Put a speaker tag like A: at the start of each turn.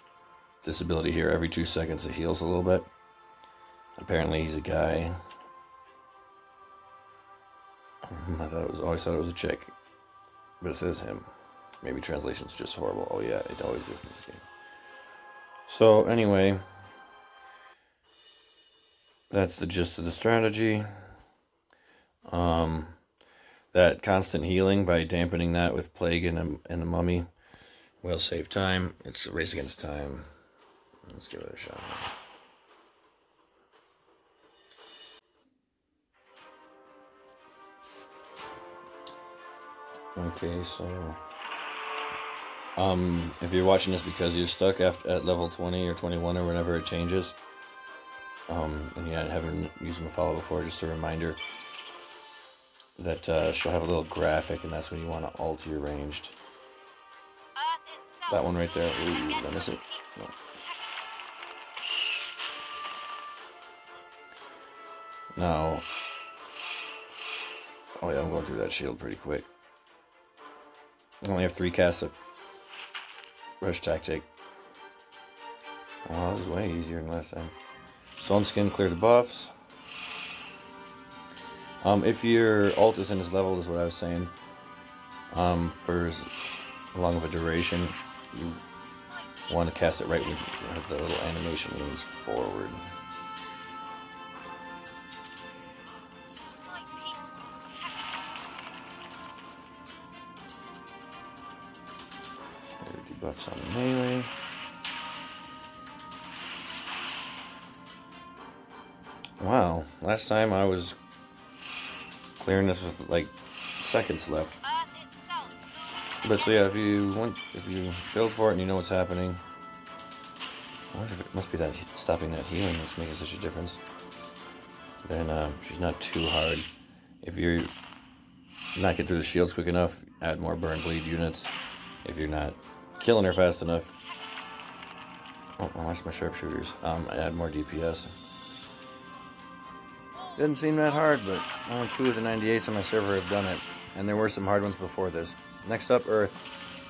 A: this ability here. Every two seconds it heals a little bit. Apparently he's a guy. I thought it was always thought it was a chick. But it says him. Maybe translation's just horrible. Oh yeah, it always is in this game. So anyway, that's the gist of the strategy. Um, that constant healing by dampening that with plague and a, and a mummy will save time. It's a race against time. Let's give it a shot. Okay, so um, if you're watching this because you're stuck at, at level 20 or 21 or whenever it changes, um, and you haven't used Mephala before, just a reminder that uh, she'll have a little graphic, and that's when you want to alter your ranged. That one right there. Ooh, did I miss it? No. Now, oh yeah, I'm going through that shield pretty quick. I only have three casts of Rush Tactic. Oh, this is way easier than last time. Stone Skin, clear the buffs. Um, if your alt is in his level, is what I was saying. Um, for as long of a duration, you want to cast it right when the little animation leans forward. Debuffs on melee. Last time I was clearing this with like seconds left. But so yeah, if you want, if you build for it and you know what's happening, I wonder if it must be that stopping that healing that's making such a difference. Then uh, she's not too hard. If you're not get through the shields quick enough, add more burn bleed units. If you're not killing her fast enough, oh, I lost my sharpshooters. Um, add more DPS. Doesn't seem that hard, but only two of the 98s on my server have done it. And there were some hard ones before this. Next up, Earth.